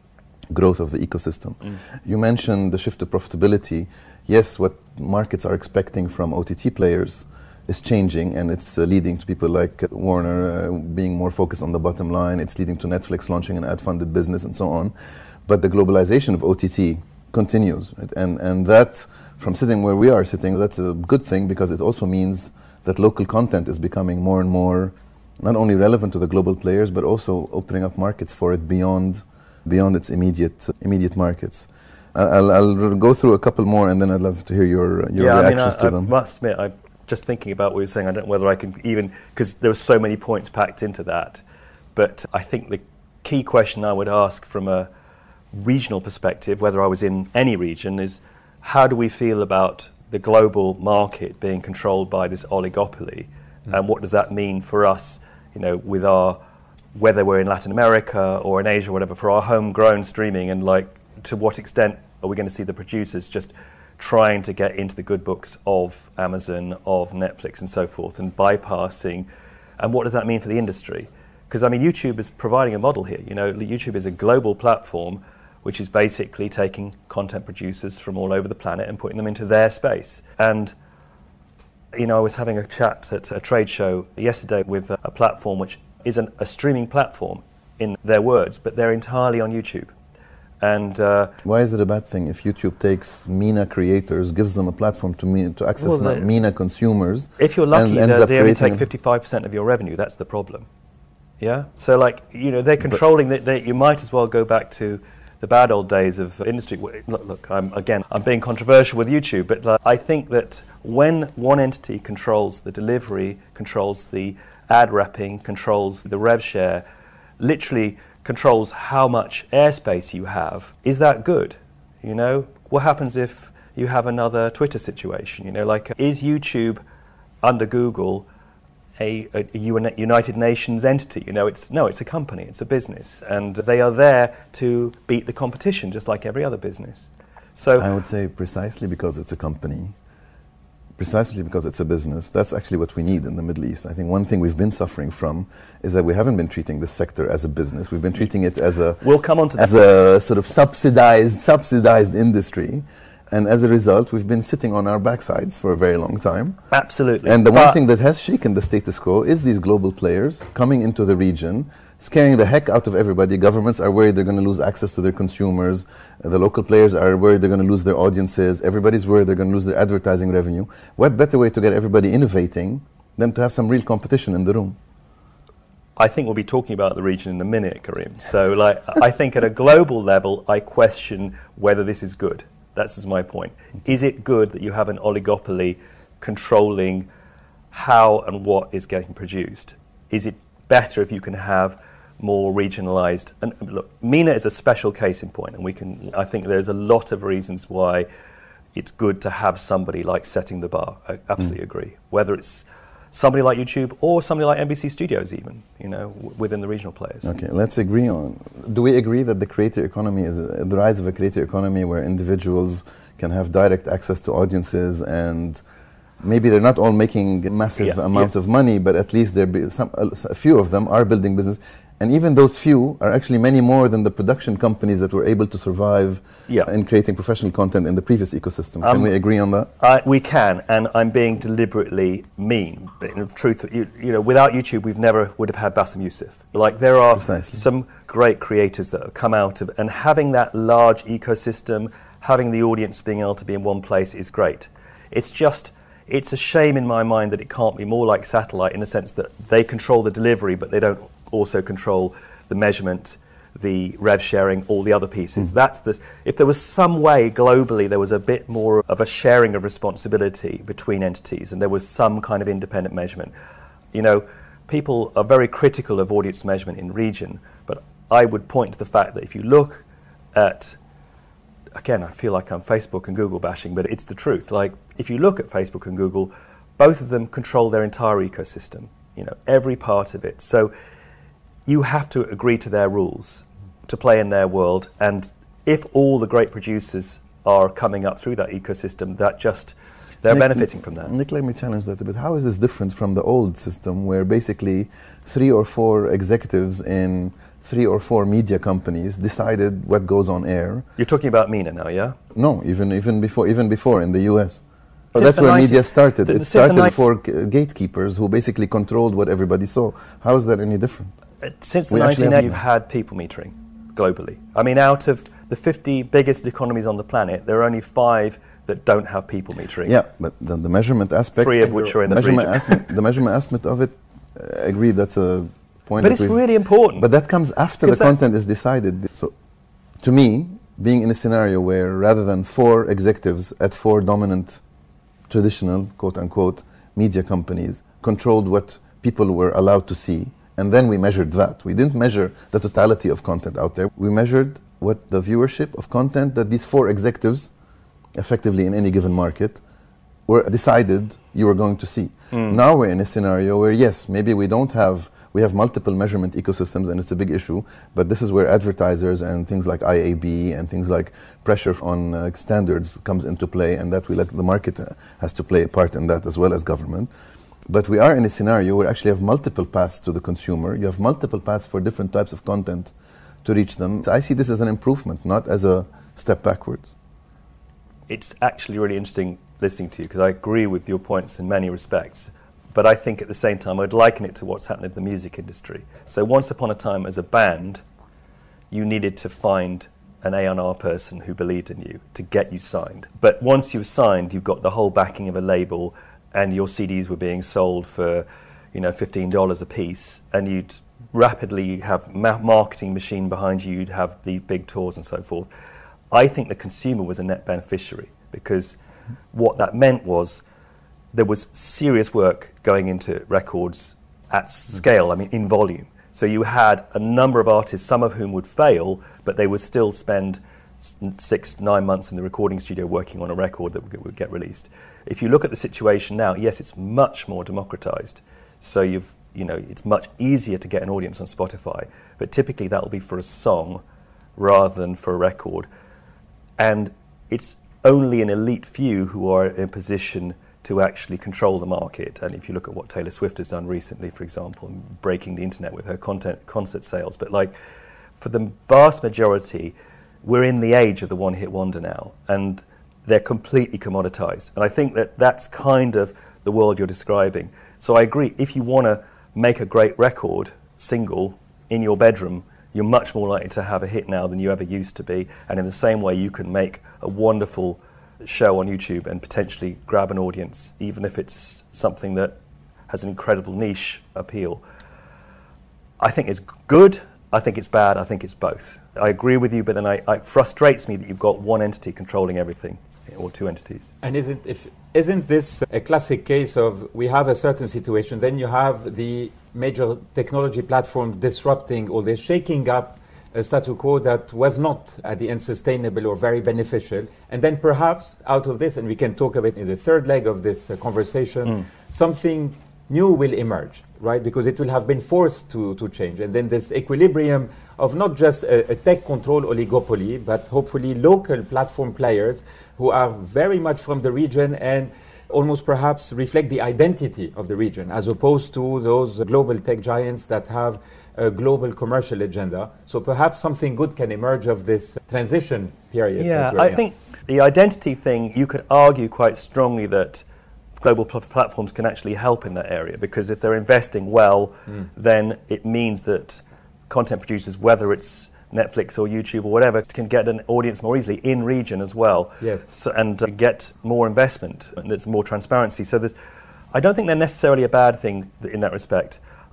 growth of the ecosystem. Mm. You mentioned the shift to profitability. Yes, what markets are expecting from OTT players is changing, and it's uh, leading to people like Warner uh, being more focused on the bottom line. It's leading to Netflix launching an ad-funded business and so on. But the globalization of OTT continues, right? and and that from sitting where we are sitting, that's a good thing because it also means that local content is becoming more and more not only relevant to the global players, but also opening up markets for it beyond beyond its immediate immediate markets. I'll, I'll go through a couple more, and then I'd love to hear your your yeah, reactions I mean, I, to I them. I must admit, I'm just thinking about what you're saying. I don't know whether I can even because there were so many points packed into that. But I think the key question I would ask from a regional perspective, whether I was in any region, is how do we feel about the global market being controlled by this oligopoly, mm. and what does that mean for us, you know, with our whether we're in Latin America or in Asia or whatever, for our homegrown streaming, and like to what extent are we going to see the producers just trying to get into the good books of Amazon, of Netflix, and so forth, and bypassing. And what does that mean for the industry? Because I mean, YouTube is providing a model here. You know, YouTube is a global platform which is basically taking content producers from all over the planet and putting them into their space. And you know, I was having a chat at a trade show yesterday with a, a platform which is an, a streaming platform in their words, but they're entirely on YouTube. And uh, why is it a bad thing if YouTube takes MENA creators, gives them a platform to me, to access well, MENA consumers? If you're lucky, they only take 55% of your revenue. That's the problem. Yeah. So like you know they're controlling that. You might as well go back to the bad old days of industry. Look, look I'm, again, I'm being controversial with YouTube, but uh, I think that when one entity controls the delivery, controls the ad wrapping, controls the rev share, literally controls how much airspace you have, is that good? You know, what happens if you have another Twitter situation? You know, like, is YouTube under Google a, a, United Nations entity. You know, it's no, it's a company, it's a business, and they are there to beat the competition, just like every other business. So I would say precisely because it's a company, precisely because it's a business. That's actually what we need in the Middle East. I think one thing we've been suffering from is that we haven't been treating this sector as a business. We've been treating it as a we'll come on to as a sort of subsidized subsidized industry and as a result, we've been sitting on our backsides for a very long time. Absolutely. And the but one thing that has shaken the status quo is these global players coming into the region, scaring the heck out of everybody. Governments are worried they're going to lose access to their consumers. The local players are worried they're going to lose their audiences. Everybody's worried they're going to lose their advertising revenue. What better way to get everybody innovating than to have some real competition in the room? I think we'll be talking about the region in a minute, Karim. So, like, I think at a global level, I question whether this is good. That's my point. Is it good that you have an oligopoly controlling how and what is getting produced? Is it better if you can have more regionalized? And look, MENA is a special case in point, and we can. I think there's a lot of reasons why it's good to have somebody like setting the bar. I absolutely mm. agree. Whether it's somebody like YouTube or somebody like MBC Studios, even you know, w- within the regional players. Okay, let's agree on. Do we agree that the creator economy is the rise of a creator economy where individuals can have direct access to audiences and maybe they're not all making massive yeah, amounts yeah. of money, but at least there be some a, a few of them are building business. And even those few are actually many more than the production companies that were able to survive yeah. in creating professional content in the previous ecosystem. Um, can we agree on that? Uh, we can, and I'm being deliberately mean. But in truth, you, you, know, without YouTube, we've never would have had Bassem Youssef. Like there are Precisely. some great creators that have come out of, and having that large ecosystem, having the audience being able to be in one place is great. It's just it's a shame in my mind that it can't be more like satellite in the sense that they control the delivery, but they don't also control the measurement, the rev sharing, all the other pieces. Mm. That's the, if there was some way globally there was a bit more of a sharing of responsibility between entities and there was some kind of independent measurement. You know, people are very critical of audience measurement in region, but I would point to the fact that if you look at again, I feel like I'm Facebook and Google bashing, but it's the truth. Like, if you look at Facebook and Google, both of them control their entire ecosystem, you know, every part of it. So you have to agree to their rules to play in their world. And if all the great producers are coming up through that ecosystem, that just they're Nick, benefiting from that. Nick, let me challenge that a bit. How is this different from the old system where basically three or four executives in three or four media companies decided what goes on air? You're talking about MENA now, yeah? No, even even before even before in the US. So that's where media started. It started for gatekeepers who basically controlled what everybody saw. How is that any different? Since the 1980s, you've had people metering globally. I mean, out of the 50 biggest economies on the planet, there are only five that don't have people metering. Yeah, but the, the measurement aspect. Three of which are in the, measurement aspect, the measurement aspect of it, uh, agreed. That's a point. But it's really important. But that comes after the content is decided. So, to me, being in a scenario where rather than four executives at four dominant, traditional quote unquote media companies controlled what people were allowed to see and then we measured that. We didn't measure the totality of content out there. We measured what the viewership of content that these four executives, effectively in any given market, were decided you were going to see. Mm. Now we're in a scenario where, yes, maybe we don't have we have multiple measurement ecosystems and it's a big issue. But this is where advertisers and things like IAB and things like pressure on uh, standards comes into play, and that we let the market uh, has to play a part in that as well as government. But we are in a scenario where actually have multiple paths to the consumer. You have multiple paths for different types of content to reach them. So I see this as an improvement, not as a step backwards. It's actually really interesting listening to you because I agree with your points in many respects. But I think at the same time, I'd liken it to what's happening in the music industry. So once upon a time, as a band, you needed to find an A&R person who believed in you to get you signed. But once you were signed, you got the whole backing of a label, and your CDs were being sold for, you know, fifteen dollars a piece, and you'd rapidly have ma- marketing machine behind you. You'd have the big tours and so forth. I think the consumer was a net beneficiary because what that meant was there was serious work going into records at mm-hmm. scale, I mean, in volume. So you had a number of artists, some of whom would fail, but they would still spend six, nine months in the recording studio working on a record that would get released. If you look at the situation now, yes, it's much more democratized. So you've, you know, it's much easier to get an audience on Spotify, but typically that will be for a song rather than for a record. And it's only an elite few who are in a position to actually control the market. And if you look at what Taylor Swift has done recently, for example, breaking the internet with her content concert sales, but like for the vast majority, we're in the age of the one-hit wonder now, and they're completely commoditized. And I think that that's kind of the world you're describing. So I agree. If you want to make a great record single in your bedroom, you're much more likely to have a hit now than you ever used to be. And in the same way, you can make a wonderful show on YouTube and potentially grab an audience, even if it's something that has an incredible niche appeal. I think it's good. I think it's bad. I think it's both. I agree with you, but then I, it frustrates me that you've got one entity controlling everything, or two entities. And isn't if isn't this a classic case of we have a certain situation, then you have the major technology platform disrupting or they're shaking up a status quo that was not at the end sustainable or very beneficial. And then perhaps out of this, and we can talk of it in the third leg of this uh, conversation, mm. something new will emerge, right? Because it will have been forced to, to change. And then this equilibrium of not just a, a tech control oligopoly, but hopefully local platform players who are very much from the region and almost perhaps reflect the identity of the region, as opposed to those global tech giants that have a global commercial agenda. So perhaps something good can emerge of this transition period. Yeah, I in. think the identity thing, you could argue quite strongly that global pl- platforms can actually help in that area because if they're investing well, mm. then it means that content producers, whether it's Netflix or YouTube or whatever, can get an audience more easily in region as well. Yes. So, and uh, get more investment and there's more transparency. So there's, I don't think they're necessarily a bad thing in that respect.